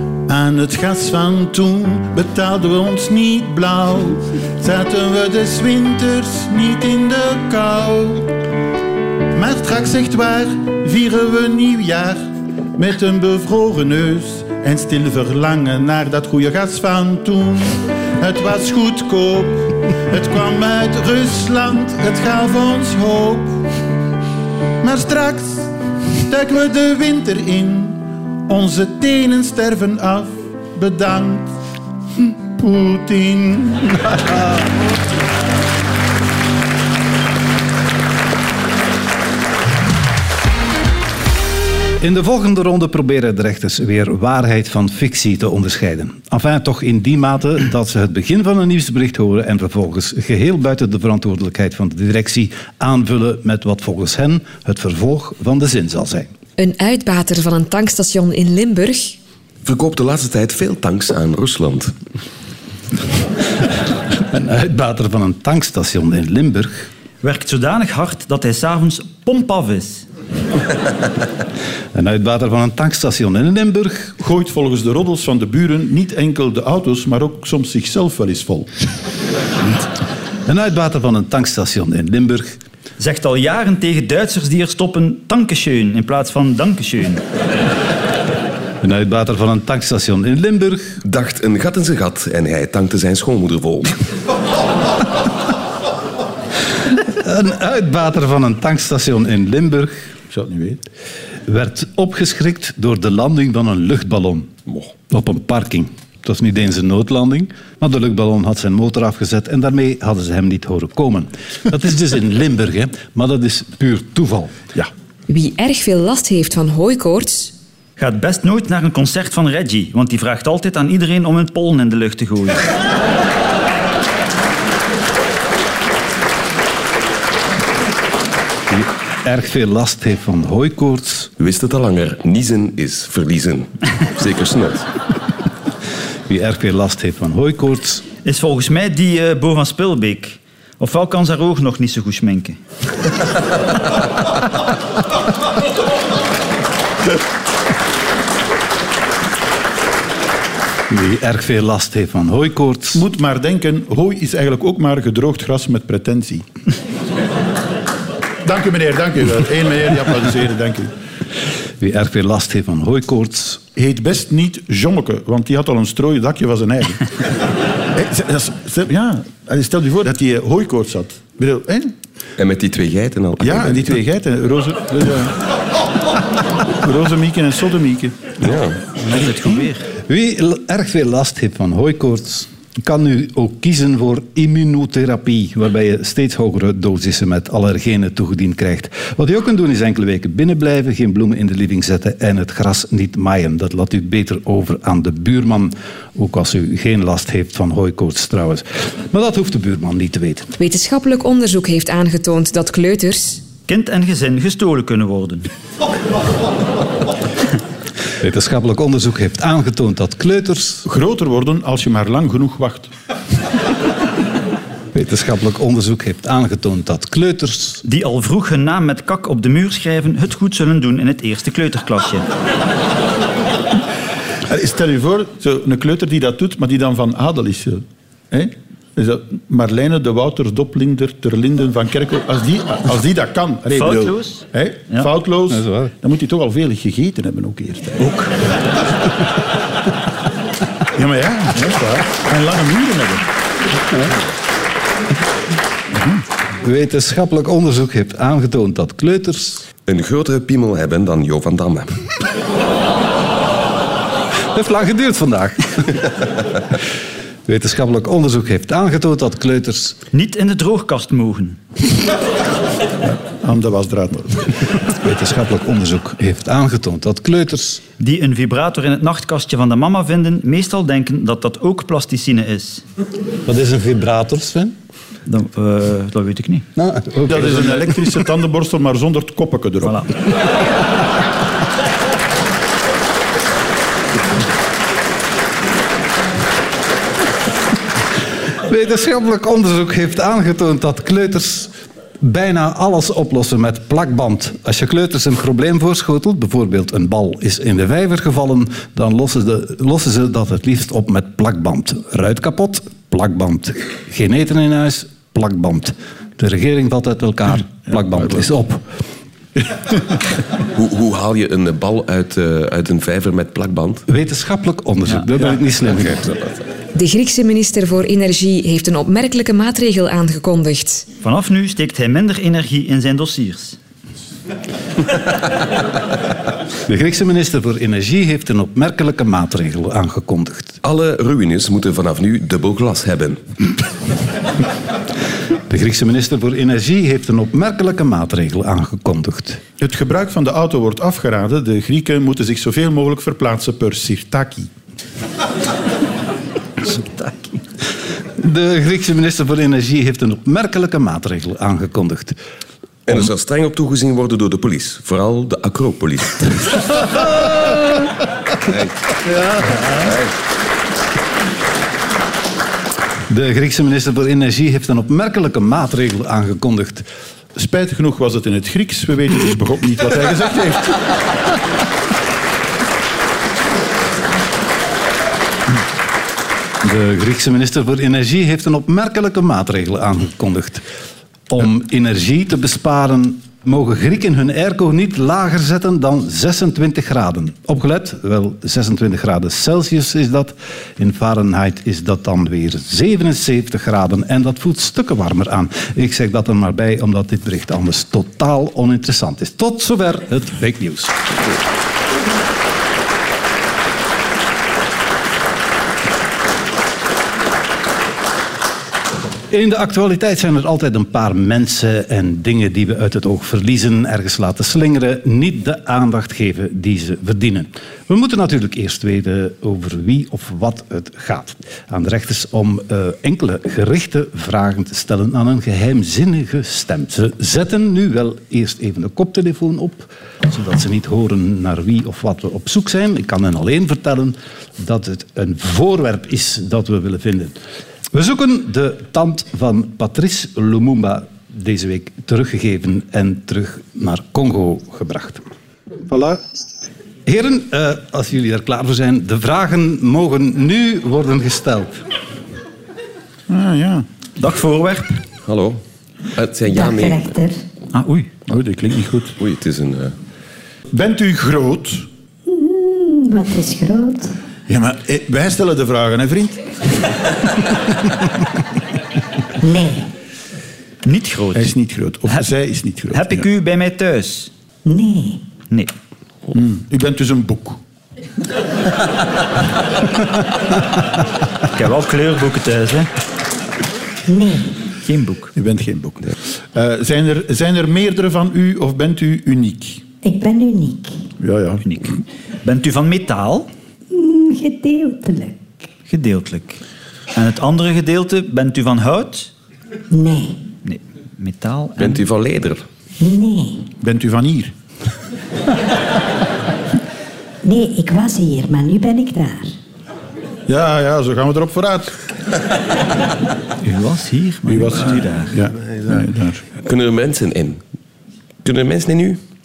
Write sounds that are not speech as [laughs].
Aan het gas van toen betaalden we ons niet blauw. Zaten we des winters niet in de kou. Maar straks echt waar vieren we nieuwjaar. Met een bevroren neus en stil verlangen naar dat goede gas van toen. Het was goedkoop, het kwam uit Rusland, het gaf ons hoop. Maar straks duiken we de winter in, onze tenen sterven af. Bedankt, Poetin. [laughs] In de volgende ronde proberen de rechters weer waarheid van fictie te onderscheiden. Enfin, toch in die mate dat ze het begin van een nieuwsbericht horen en vervolgens geheel buiten de verantwoordelijkheid van de directie aanvullen met wat volgens hen het vervolg van de zin zal zijn. Een uitbater van een tankstation in Limburg Verkoopt de laatste tijd veel tanks aan Rusland. [laughs] Een uitbater van een tankstation in Limburg Werkt zodanig hard dat hij s'avonds pompaf is. [laughs] Een uitbater van een tankstation in Limburg. Gooit volgens de roddels van de buren niet enkel de auto's, maar ook soms zichzelf wel eens vol. Een uitbater van een tankstation in Limburg. Zegt al jaren tegen Duitsers die er stoppen, dankeschön in plaats van dankeschön. Een uitbater van een tankstation in Limburg. Dacht een gat in zijn gat en hij tankte zijn schoonmoeder vol. [laughs] Een uitbater van een tankstation in Limburg zou het niet weten. werd opgeschrikt door de landing van een luchtballon op een parking. Het was niet eens een noodlanding, maar de luchtballon had zijn motor afgezet en daarmee hadden ze hem niet horen komen. Dat is dus in Limburg, hè? maar dat is puur toeval. Ja. Wie erg veel last heeft van hooikoorts, Gaat best nooit naar een concert van Reggie, want die vraagt altijd aan iedereen om een pollen in de lucht te gooien. Wie erg veel last heeft van hooikoorts, Wist het al langer, niezen is verliezen. Zeker snot. wie erg veel last heeft van hooikoorts, Is volgens mij die eh Bo van Spilbeek. Ofwel kan ze haar ogen nog niet zo goed schminken. wie erg veel last heeft van hooikoorts, Moet maar denken, hooi is eigenlijk ook maar gedroogd gras met pretentie. Dank u meneer, dank u. Eén meneer die applaudisseerde, dank u. wie erg veel last heeft van hooikoorts, Heet best niet Jommeke, want die had al een strooien dakje van zijn eigen. [laughs] Ze- ja, stel je voor dat hij eh, hooikoorts had. Ik bedoel, hè? En met die twee geiten al. Ja, en die twee geiten. Roze, uh, Rozemieke en Sodomieke. Ja. Altijd goed weer. Wie erg veel last heeft van hooikoorts, kan nu ook kiezen voor immunotherapie, waarbij je steeds hogere dosissen met allergenen toegediend krijgt. Wat je ook kunt doen is enkele weken binnenblijven, geen bloemen in de living zetten en het gras niet maaien. Dat laat u beter over aan de buurman, ook als u geen last heeft van hooikoorts trouwens. Maar dat hoeft de buurman niet te weten. wetenschappelijk onderzoek heeft aangetoond dat kleuters Kind en gezin gestolen kunnen worden. [laughs] Wetenschappelijk onderzoek heeft aangetoond dat kleuters... Groter worden als je maar lang genoeg wacht. [laughs] Wetenschappelijk onderzoek heeft aangetoond dat kleuters... Die al vroeg hun naam met kak op de muur schrijven, het goed zullen doen in het eerste kleuterklasje. [laughs] Eh, Stel je voor, zo een kleuter die dat doet, maar die dan van adel is. zo. Hè? Dus dat Marlijne de Wouters Doplinder ter Linden van Kerkel. Als die, als die dat kan. Allee, Foutloos? Hè? Ja. Foutloos. Dat is waar. Dan moet hij toch al veel gegeten hebben ook eerst. Hè? Ook. [laughs] ja, maar ja, dat is waar. En lange muren hebben. Wetenschappelijk onderzoek heeft aangetoond dat kleuters... Een grotere piemel hebben dan Jo van Damme. heeft lang geduurd vandaag. [laughs] Wetenschappelijk onderzoek heeft aangetoond dat kleuters... Niet in de droogkast mogen. Aan de wasdraad. Wetenschappelijk onderzoek heeft aangetoond dat kleuters... Die een vibrator in het nachtkastje van de mama vinden, meestal denken dat dat ook plasticine is. Wat is een vibrator, Sven? Dat, eh, dat weet ik niet. Nou. Dat is een elektrische tandenborstel, maar zonder het koppetje erop. Voilà. Wetenschappelijk onderzoek heeft aangetoond dat kleuters bijna alles oplossen met plakband. Als je kleuters een probleem voorschotelt, bijvoorbeeld een bal is in de vijver gevallen, dan lossen, de, lossen ze dat het liefst op met plakband. Ruit kapot, plakband. Geen eten in huis, plakband. De regering valt uit elkaar, plakband is op. [laughs] Hoe, hoe haal je een bal uit, eh, uit een vijver met plakband? Wetenschappelijk onderzoek, dat ben ik niet slim. De Griekse minister voor Energie heeft een opmerkelijke maatregel aangekondigd. Vanaf nu steekt hij minder energie in zijn dossiers. De Griekse minister voor Energie heeft een opmerkelijke maatregel aangekondigd. Alle ruïnes moeten vanaf nu dubbel glas hebben. De Griekse minister voor Energie heeft een opmerkelijke maatregel aangekondigd. Het gebruik van de auto wordt afgeraden. De Grieken moeten zich zoveel mogelijk verplaatsen per Sirtaki. [laughs] De Griekse minister voor Energie heeft een opmerkelijke maatregel aangekondigd. En er zal streng op toegezien worden door de politie. Vooral de Acropolis. [laughs] De Griekse minister voor Energie heeft een opmerkelijke maatregel aangekondigd. Spijtig genoeg was het in het Grieks. We weten dus begot niet wat hij gezegd heeft. De Griekse minister voor Energie heeft een opmerkelijke maatregel aangekondigd. Om energie te besparen mogen Grieken hun airco niet lager zetten dan 26 graden. Opgelet, wel 26 graden Celsius is dat. In Fahrenheit is dat dan weer 77 graden. En dat voelt stukken warmer aan. Ik zeg dat er maar bij, omdat dit bericht anders totaal oninteressant is. Tot zover het fake nieuws. In de actualiteit zijn er altijd een paar mensen en dingen die we uit het oog verliezen, ergens laten slingeren, niet de aandacht geven die ze verdienen. We moeten natuurlijk eerst weten over wie of wat het gaat. Aan de rechters om uh, enkele gerichte vragen te stellen aan een geheimzinnige stem. Ze zetten nu wel eerst even de koptelefoon op, zodat ze niet horen naar wie of wat we op zoek zijn. Ik kan hen alleen vertellen dat het een voorwerp is dat we willen vinden. We zoeken de tand van Patrice Lumumba deze week teruggegeven en terug naar Congo gebracht. Voilà. Heren, uh, als jullie er klaar voor zijn, de vragen mogen nu worden gesteld. Ah ja. Dag voorwerp. Hallo. Het zijn ja, nee. Ah, oei. Oh, dat klinkt niet goed. Oei, het is een... Uh... Bent u groot? Mm, wat is groot? Ja, maar eh, wij stellen de vragen, hè, vriend? Nee. Niet groot. Hij is niet groot. Of zij is niet groot. Heb ik ja. u bij mij thuis? Nee. Nee. U bent dus een boek. Ik heb wel kleurboeken thuis, hè. Nee. Geen boek. U bent geen boek. Eh, zijn, er, zijn er meerdere van u of bent u uniek? Ik ben uniek. Ja, ja. Uniek. Bent u van metaal? Gedeeltelijk. Gedeeltelijk. En het andere gedeelte, bent u van hout? Nee. Nee. Metaal en... Bent u van leder? Nee. Bent u van hier? [laughs] Nee, ik was hier, maar nu ben ik daar. Ja, ja, zo gaan we erop vooruit. U was hier, maar U was nu daar. Ja, ja, daar. Kunnen er mensen in? Kunnen er mensen in u?